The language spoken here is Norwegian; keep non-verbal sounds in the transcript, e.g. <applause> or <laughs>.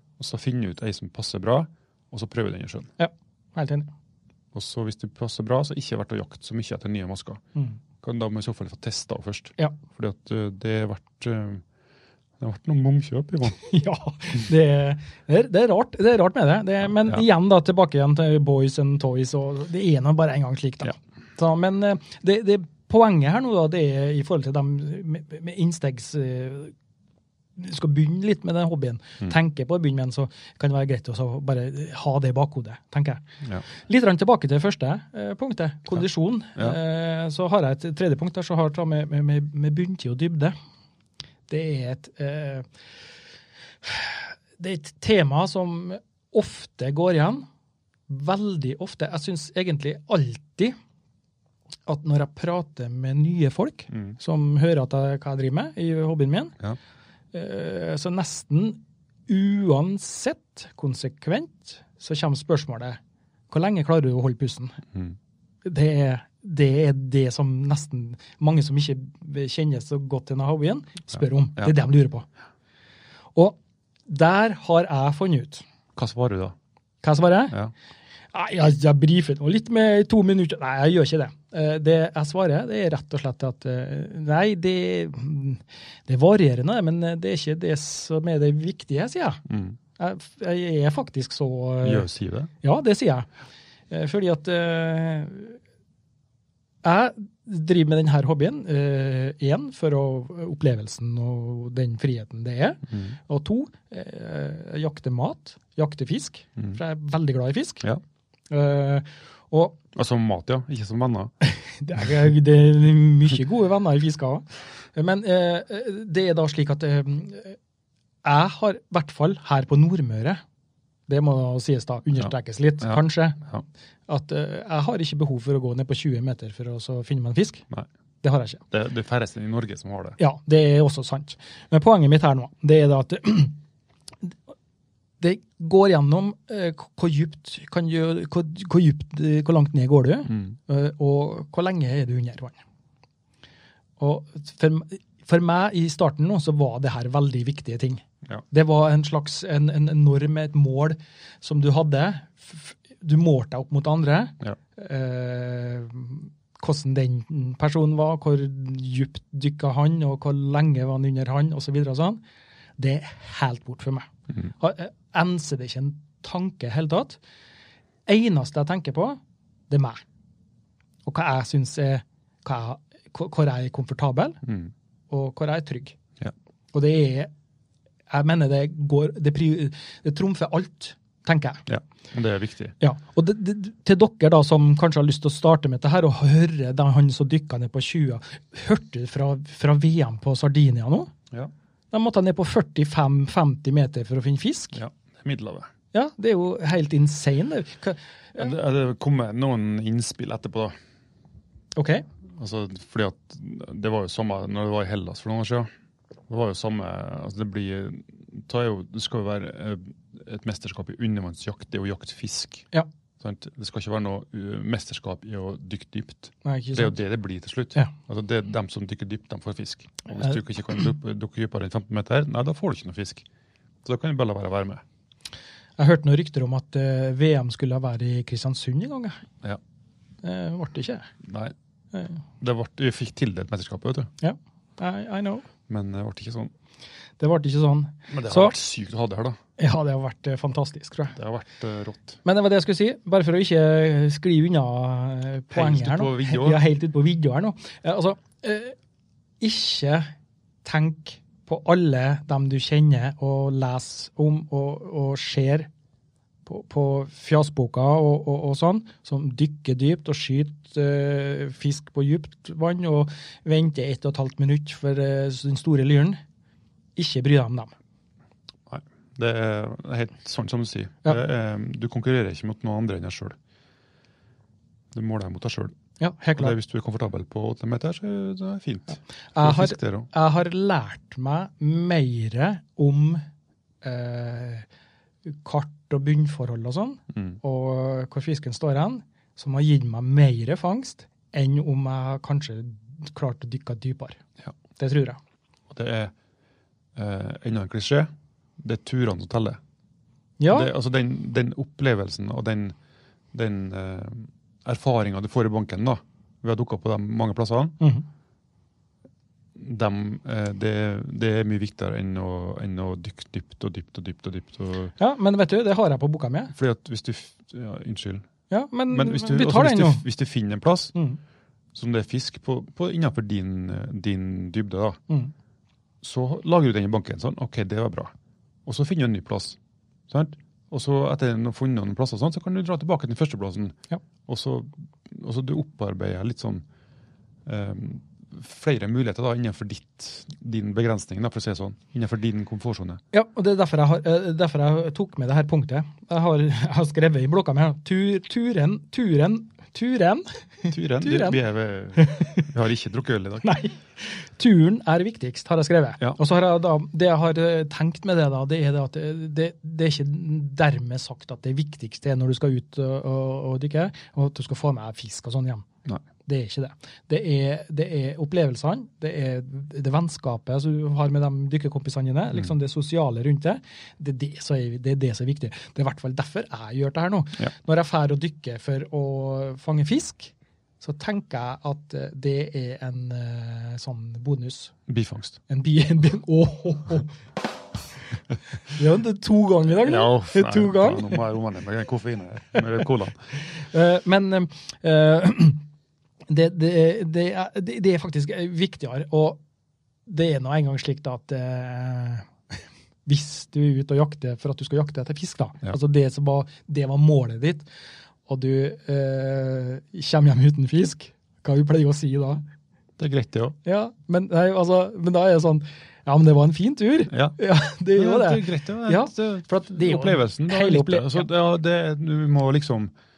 og Så finne ut ei som passer bra, og så prøve den i sjøen. Ja, helt enig. Og så hvis det passer bra, så ikke vært å jakte så mye etter nye masker. Mm. Kan da må i så fall få testa henne først. Ja. Fordi at ø, det har vært ø, det har vært noen momkjøp i vann. <laughs> Ja, det er, det er- det er rart det er rart med det. det er, men Ja. igjen da, tilbake igjen til boys and toys. og Det er nå bare en gang slik. da. Ja. Så, men eh, det, det poenget her nå da, det er i forhold til dem med, med innstegs... eh, Du skal begynne litt med den hobbyen. Mm. Tenke på å begynne med den, så kan det være greit å så bare ha det i bakhodet, tenker jeg. Ja. Litt grann tilbake til det første eh, punktet, kondisjon. Ja. Eh, så har jeg et tredje punkt der som har å ta med, med, med, med bunntid og dybde. Det er et eh, det er et tema som ofte går igjen. Veldig ofte. Jeg syns egentlig alltid at når jeg prater med nye folk Mm. som hører at jeg, hva jeg driver med i hobbyen min, Ja. eh, så nesten uansett konsekvent så kommer spørsmålet hvor lenge klarer du å holde pusten? Mm. Det er, det er det som nesten mange som ikke kjenner så godt til denne hobbyen, spør om. Ja. Det er det de lurer på. Og der har jeg funnet ut Hva svarer du da? Hva svarer jeg? Ja. Nei, jeg, jeg brifer nå litt med to minutter. Nei, jeg gjør ikke det. Eh, Det jeg svarer, det er rett og slett at eh, nei, det, det er varierende, men det er ikke det som er det viktige, sier jeg. Mm. Jeg, jeg er faktisk så eh, Gjør sier det. Ja, det sier jeg. Eh, Fordi at eh, jeg driver med denne hobbyen, én for å, opplevelsen og den friheten det er, Mm. og to, eh, jeg jakter mat, jakter fisk, Mm. for jeg er veldig glad i fisk. Ja. Eh, og <laughs> Altså mat, ja. Ikke som <laughs> venner. det er, det er mye gode venner i fiska òg. Men eh, det er da slik at eh, jeg har, i hvert fall her på Nordmøre, det må sies da, understrekes litt, Ja. kanskje, Ja. at eh, jeg har ikke behov for å gå ned på 20 meter for å så finne meg en fisk. Nei. Det har jeg ikke. Det er det færreste i Norge som har det. Ja, det er også sant. Men poenget mitt her nå, det er da at <clears throat> det går gjennom eh, hvor dypt, kan gjø- hvor, hvor dypt, eh, hvor langt ned går du? Mm. Eh, Og hvor lenge er du under vann? Og for, for meg i starten nå, så var det her veldig viktige ting. Ja. Det var en slags en, en en norm, et mål som du hadde. F- Du målte deg opp mot andre. Ja. Eh, hvordan den personen var, hvor djupt dykka han, og hvor lenge var han under han, osv. Og sånn. Det er helt bort for meg. Mhm. Har- Jeg enser det ikke en tanke i det hele tatt. Eneste jeg tenker på, det er meg. Og hva jeg syns er hva jeg, hvor- Hvor jeg er komfortabel, Mm. og hvor jeg er trygg. Ja. Og det er Jeg mener det går Det, pri- det trumfer alt, tenker jeg. ja. Og det er viktig. Ja, og det, det, til dere da som kanskje har lyst til å starte med dette her, og høre da han som dykka ned på 20 Hørte du fra, fra VM på Sardinia nå? Ja. De måtte ned på 45-50 meter for å finne fisk. ja. Ja. Det er Middelhavet. Det er jo helt insane. Hva- Ja. Det er- det kommer noen innspill etterpå, da. OK? Altså, fordi at det var jo samme når det var i Hellas for noen år siden. Det var jo samme altså det, blir, det, er jo, det skal jo være eh, et mesterskap i undervannsjakt. Det er jo jakt fisk. Ja. Sant? Det skal ikke være noe eh, mesterskap i å dykke dypt. Nei, ikke Det er jo sant. det det blir til slutt. Ja. Altså det er Dem som dykker dypt, de får fisk. Og Ja. Hvis du ikke kan dukke dukke dypere enn 15 meter, nei, da får du ikke noe fisk. Så da kan du bare la være å være med. Jeg hørte noen rykter om at eh, VM skulle være i Kristiansund en gang. jeg. Ja. Det ble det ikke. Nei, Eh, det ble, Vi fikk tildelt mesterskapet, vet du. I, I know. men det ble ikke sånn. Det ble ikke sånn. Men det har Så- vært sykt å ha det her, da. Ja, det har vært eh, fantastisk, tror jeg. Det har vært eh, rått. Men det var det jeg skulle si, bare for å ikke skli unna eh, poenget ut her nå. på vidda. Ja, helt ut på vidda her nå. Eh, Altså, eh, ikke tenk på alle dem du kjenner og leser om og, og ser på, på fjasboka og, og, og sånn, som dykker dypt og skyter eh, fisk på dypt vann og venter ett og et halvt minutt for eh, den store lyren. Ikke bry deg om dem. Det er helt sånn som du sier. Ja. Det er, du konkurrerer ikke mot noen andre enn deg sjøl. Du måler deg mot deg sjøl. Ja, helt klart. Hvis du er komfortabel på 8 meter, så er det fint. Jeg har, Fisk der også. jeg har lært meg mer om eh, kart og bunnforhold og sånn, Mm. og hvor fisken står hen, som har gitt meg mer fangst enn om jeg kanskje klarte å dykke dypere. Ja. Det tror jeg. Og det er eh, enda en klisjé. Det er turene som teller. Ja, Det, altså den, den opplevelsen og den, den eh, erfaringa du får i banken da, ved å dukke opp på de mange plassene, mhm. dem, eh, det, det er mye viktigere enn å, enn å dykke dypt og dypt og dypt. og dypt. Og, ja men vet du, det har jeg på boka mi. fordi at hvis du f- ja, Unnskyld. Ja, men, Men hvis du, Mm, vi altså, tar hvis, den nå. du, hvis du finner en plass Mhm, som det er fisk på, på innenfor din, eh, din dybde, da, mhm. så lager du den i banken. sånn, OK, det var bra. Og så finner du en ny plass. sant? Og så etter å ha funnet noen plasser, sånn, så kan du dra tilbake til den første plassen. Ja. Og, så, og så du opparbeider litt sånn eh, flere muligheter da, innenfor ditt, din begrensning, da, for å si det sånn. Innenfor din komfortsone. Ja, og det er derfor jeg, har, eh, derfor jeg tok med det <laughs> her punktet. Jeg har, jeg har skrevet i blokka mi her. Tur, turen, turen, turen Turen. Turen. Vi, vi, er, ved- vi har ikke drukket øl i dag. <laughs> Nei. Turen er viktigst, har jeg skrevet. Ja. Og så har jeg da, Det jeg har eh, tenkt med det, da, det er det at det- det, det er ikke dermed sagt at det viktigste er når du skal ut og, og, og dykke, og at du skal få med fisk og sånn hjem. <laughs> Nei. Det er ikke det. Det er, det er opplevelsene, det er det vennskapet som du har med de Mm. dykkerkompisene dine, liksom det sosiale rundt det. Det er det, som er, det er det som er viktig. Det er i hvert fall derfor jeg gjør det her nå. Ja. Når jeg drar og dykker for å fange fisk, så tenker jeg at eh, det er en eh, sånn bonus. Bifangst. En bi... En bi <laughs> Åh, åh, åh. Ja, det er to ganger i dag, nå. uff, nei, to ganger. ja, Nå må jeg roe meg ned med koffein her, med colaen. Eh, Men eh, <clears throat> det, det, det, er, det det er faktisk viktigere, og det er nå engang slik da at eh, <laughs> hvis du er ute og jakter for at du skal jakte etter fisk, da, Ja. altså det, som var, det var målet ditt, og du eh, kommer hjem uten fisk, hva vi pleier å si da? Det er greit, det òg. Ja, men, nei, altså, men da er det sånn Ja, men det var en fin tur! Ja. <laughs> Ja, det er jo det. er eh, greit, det òg. Ja, Det- For at det er jo Opplevelsen. Da, hele litt, opple- altså, det, ja, det, du må liksom